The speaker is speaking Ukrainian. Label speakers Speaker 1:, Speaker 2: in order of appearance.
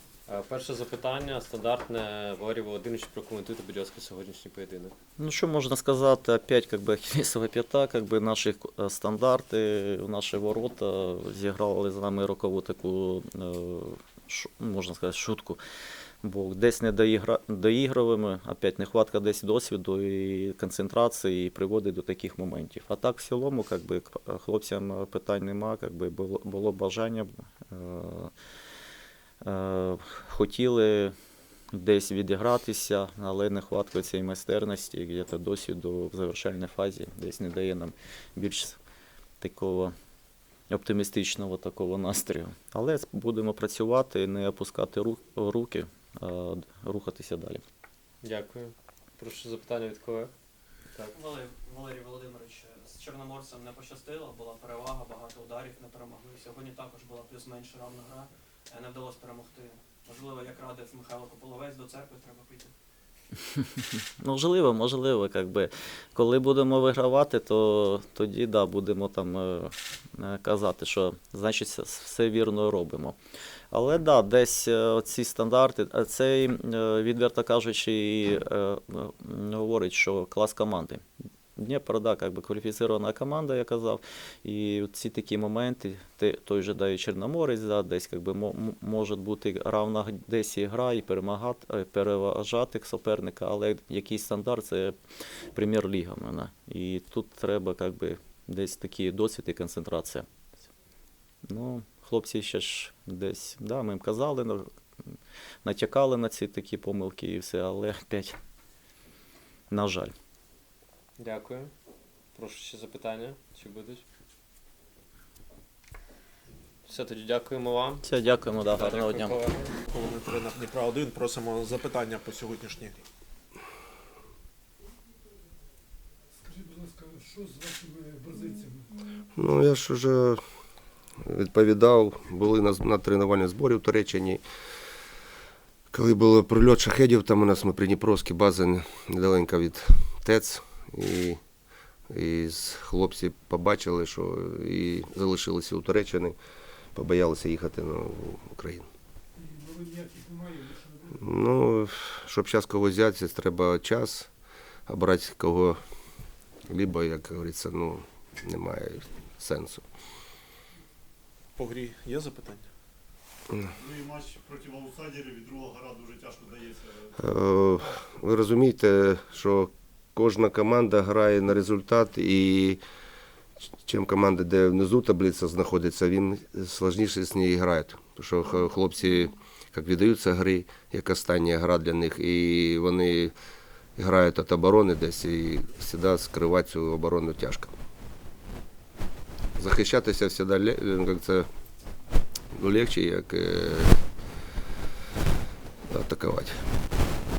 Speaker 1: Е, Перше запитання стандартне. Валерій Володимирович, прокоментуйте, будь ласка, сьогоднішній поєдинок.
Speaker 2: Ну, що можна сказати, опять как бы ахиллесова п'ята, как бы наші е, стандарти, наші ворота зіграли з нами рокову таку, шу- можна сказати, шутку. Бо десь не доігра... доігруємо, опять нехватка десь досвіду і концентрації і приводить до таких моментів. А так в цілому, как би, хлопцям питань нема, как би, було, було бажання. Е, е, хотіли десь відігратися, але нехватка цієї майстерності, досвіду в завершальній фазі десь не дає нам більш такого оптимістичного такого настрою. Але будемо працювати, не опускати ру- руки, а рухатися далі.
Speaker 1: Дякую. Прошу запитання від колег. Так.
Speaker 3: Валерій, Валерій Володимирович, з Чорноморцем не пощастило, була перевага, багато ударів не перемогли. Сьогодні також була плюс-менш равна гра, е, не вдалося перемогти. Можливо, як радив Михайло Кополовець, до церкви треба піти.
Speaker 2: Можливо, можливо, Якби. коли будемо вигравати, то тоді да, будемо там е, е, казати, що значить все- вірно робимо. Але да, десь е, ці стандарти, цей, відверто кажучи, і, говорить, що клас команди. Дніпро, да, как би кваліфікована команда, я казав. І ці такі моменти, те- той же да, і Чорноморець, да, десь как би, може бути равна десь і гра, і перемагати, е, переважати суперника, але який стандарт це прем'єр-ліга. мене. І тут треба как би, десь такий досвід і концентрація. Ну, хлопці ще ж десь, да, ми їм казали, на- натякали на ці такі помилки і все, але опять, на жаль.
Speaker 1: Дякую. Прошу ще запитання, чи будуть. Все, тоді дякуємо вам.
Speaker 2: Все, дякуємо, да, гарного дня.
Speaker 4: Головний тренер Дніпра 1 просимо запитання по сьогоднішній грі.
Speaker 5: Скажіть, будь ласка, що з вашими бразильцями?
Speaker 6: Ну, я ж вже відповідав, були на, на тренувальній зборі в Туреччині. Коли був прильот шахедів, там у нас ми Придніпровські бази недалеко від ТЕЦ. І, і хлопці побачили, що і залишилися у Туреччині, побоялися їхати на в Україну. Ну, щоб зараз когось взяти, треба час, а брати кого либо, як говориться, ну, немає сенсу.
Speaker 4: По грі є запитання?
Speaker 7: Ну і матч проти аутсайдерів і друга гра дуже тяжко дається.
Speaker 6: Е, Ви розумієте, що кожна команда грає на результат, і чим команда, де внизу таблиця знаходиться, він складніше з нею грає. Тому що хлопці як віддаються гри, як остання гра для них, і вони грають від оборони десь і завжди скривати цю оборону тяжко. Захищатися завжди ле- як це, ну, легче, як е, атакувати.